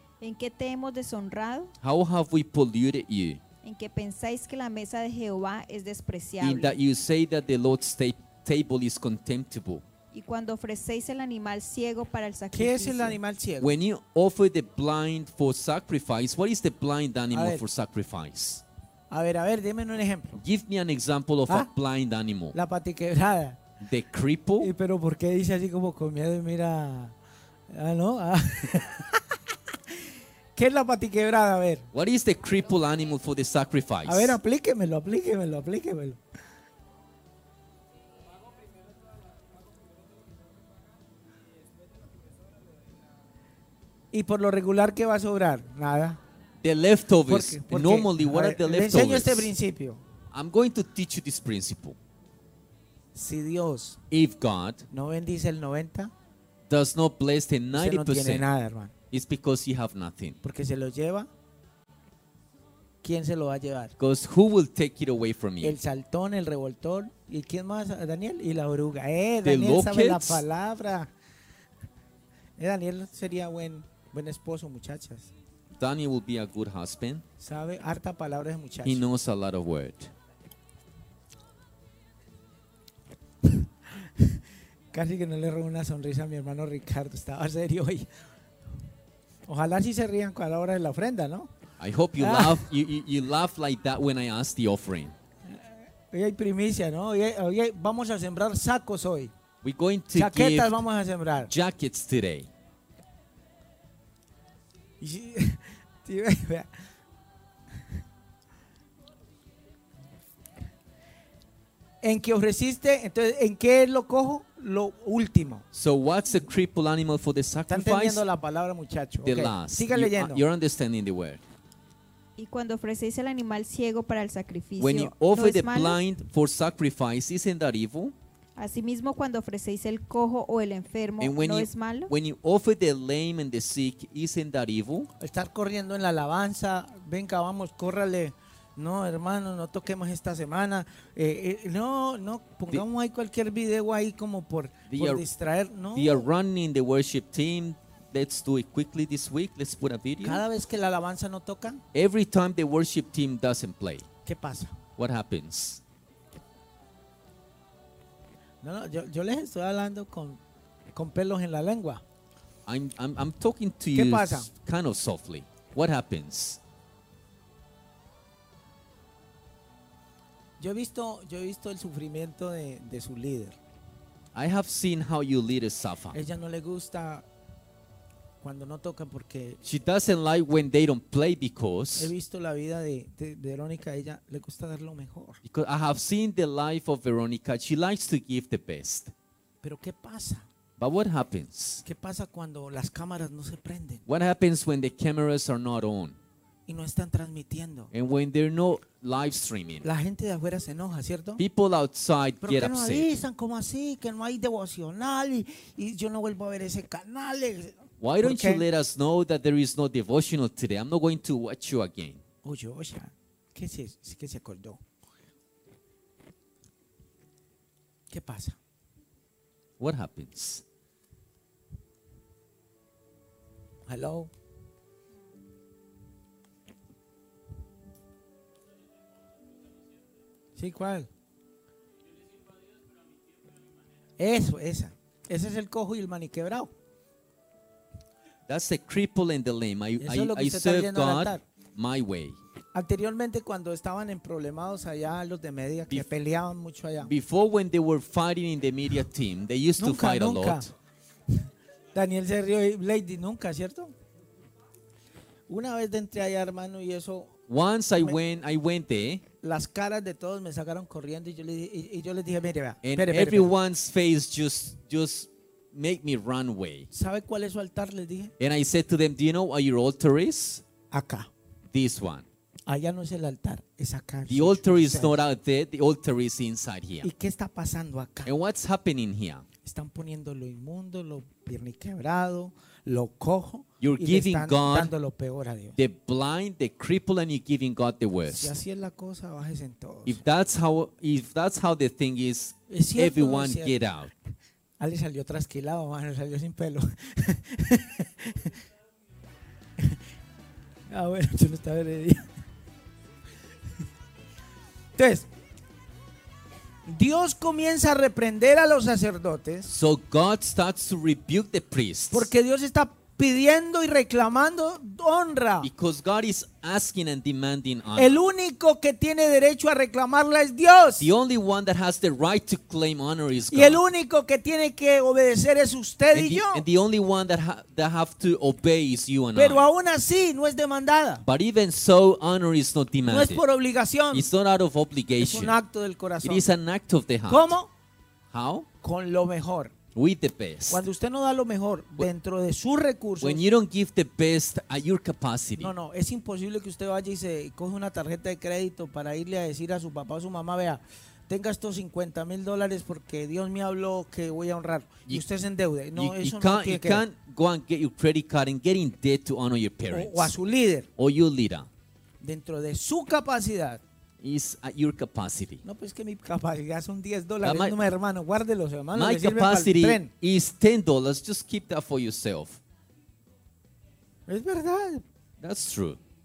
¿en qué te hemos deshonrado? How have we polluted you? ¿En que pensáis que la mesa de Jehová es In that despreciable? you say that the Lord's ta- table is contemptible. Y cuando ofrecéis el animal ciego para el sacrificio. ¿Qué es el animal ciego? When you offer the blind for sacrifice, what is the blind animal ver. for sacrifice? A ver, a ver, deme un ejemplo. Give me an example of Ah. a blind animal. La patiquebrada. The cripple, Y, pero ¿por qué dice así como con miedo y mira? Ah, no. Ah. ¿Qué es la patiquebrada? A ver. What is the crippled animal for the sacrifice? A ver, aplíquemelo, aplíquemelo, aplíquemelo. Y por lo regular, ¿qué va a sobrar? Nada. the leftovers. Porque, porque- Normally, what a are the ver, le enseño leftovers? este principio. I'm going to teach you this principle. Si Dios If God no bendice el 90, does not bless the usted no tiene 90%, nada, hermano. it's because you have nothing. Porque se lo lleva. ¿Quién se lo va a llevar? Because who will take it away from you? El saltón, el revoltón. ¿Y quién más? Daniel y la oruga. Eh, The Daniel sabe la locusts. palabra. Eh, Daniel sería buen, buen esposo, muchachas. Daniel will be a good husband. Sabe harta palabra de muchachas. He knows a lot of word. Casi que no le robo una sonrisa a mi hermano Ricardo. Estaba serio hoy. Ojalá sí se rían a la hora de la ofrenda, ¿no? I hope you Ah. laugh. You, you, you laugh like that when I ask the offering. Hoy hay primicia, ¿no? Hoy hay- hoy hay- vamos a sembrar sacos hoy. We're going to Chaquetas give vamos a sembrar. jackets today. Y sí, sí, ve- vea. En que ofreciste, entonces, ¿en qué lo cojo? Lo último. So, what's the crippled animal for the Están sacrifice? entendiendo la palabra, muchacho. The Ok, last. Siga You- uh, leyendo. You're understanding the word. Y cuando ofrecéis el animal ciego para el sacrificio, When you ¿no offer es the malo? blind for sacrifice, isn't that evil? Asimismo, cuando ofrecéis el cojo o el enfermo, And when ¿no you es malo? when you offer the lame and the sick, isn't that evil? Estar corriendo en la alabanza. Venga, vamos, córrale. No, hermano, no toquemos esta semana. Eh, eh, no, no, pongamos ahí cualquier video ahí como por, The por ar- distraer. No, They are running the worship team. Let's do it quickly this week. Let's put a video. cada vez que la alabanza no toca, Every time the worship team doesn't play, ¿qué pasa? what happens? No, no, yo, yo les estoy hablando con, con pelos en la lengua. I'm, I'm, I'm talking to ¿Qué you pasa? s- kind of softly. What happens? Yo he visto, yo he visto el sufrimiento de, de su líder. I have seen how you lead a suffer. Ella no le gusta cuando no tocan porque She doesn't like when they don't play he because, visto la vida de, de Verónica. Ella le gusta dar lo mejor. because I have seen the life of Veronica. She likes to give the best. Pero ¿qué pasa? But what happens? ¿Qué pasa cuando las cámaras no se prenden What happens when the cameras are not on y no están transmitiendo? and when they're not live streaming? La gente de afuera se enoja, ¿cierto? People outside Pero get que no upset. avisan, como así, que no hay devocional y, y yo no vuelvo a ver ese canal. eh. Why ¿Por don't qué? you let us know that there is no devotional today? I'm not going to watch you again. Oye, oye, ¿qué se, qué se acordó? ¿Qué pasa? What happens? Hello. Sí, ¿cuál? Eso, esa. Ese es el cojo y el maniquebrado. That's the cripple and the lame. I, Eso es I, lo que I usted está serve leyendo al God altar. my way. Anteriormente, cuando estaban en problemados allá, los de media que Bef- peleaban mucho allá. Before, when they were fighting in the media team, they used to Nunca, fight nunca. a lot. Daniel se rió y Lady nunca, ¿cierto? Una vez entré allá, hermano, y eso, Once I Me- went, I went there, las caras de todos me sacaron corriendo y yo, le, di- y, y yo les dije, mire, vea, and espere, espere, espere". everyone's face just just make me run away. ¿Sabe cuál es su altar? Les dije. And I said to them, Do you know what your altar is? Acá. This one. Allá no es el altar, es acá. The altar is not out there, the altar is inside here. Eh, ¿Y qué está pasando acá? And what's happening here? Están poniendo lo inmundo, lo pierniquebrado, lo cojo. You're y le giving están God dando lo peor a Dios. The blind, the crippled, and you're giving God the Si worst. así es la cosa, bajes en todos. If that's how if that's how the thing is, Es cierto, everyone es cierto. get out. Ale salió trasquilado, mano, salió sin pelo. ah, bueno, yo no estaba heredero. Entonces, Dios comienza a reprender a los sacerdotes So God starts to rebuke the priests. porque Dios está pidiendo y reclamando honra. Because God is asking and demanding honor. El único que tiene derecho a reclamarla es Dios. the only one that has the right to claim honor is Y el God. único que tiene que obedecer es usted and, y the, yo. and the only one that ha- that have to obey is you and Pero I. aún así no es demandada. But even so, honor is not No es demanded. por obligación. it's not out of Es obligation. un acto del It corazón. is an act of the heart. ¿Cómo? How? Con lo mejor. With the best. Cuando usted no da lo mejor dentro de sus recursos, When you don't give the best at your capacity, no, no, es imposible que usted vaya y se coge una tarjeta de crédito para irle a decir a su papá o su mamá, vea, tenga estos 50 mil dólares porque Dios me habló que voy a honrar. Y, You- usted se endeude. No, you, you eso no can't, tiene you que ver. can't go and get your credit card and get in debt to honor your parents O, o a su líder, or your leader. dentro de su capacidad. It's at your capacity. No, pues que mi capacidad son 10 dólares, my- no, mi hermano, guárdelos, hermano. My le sirve para el capacity tren. is ten dollars. Just keep that for yourself. Es verdad, That's true.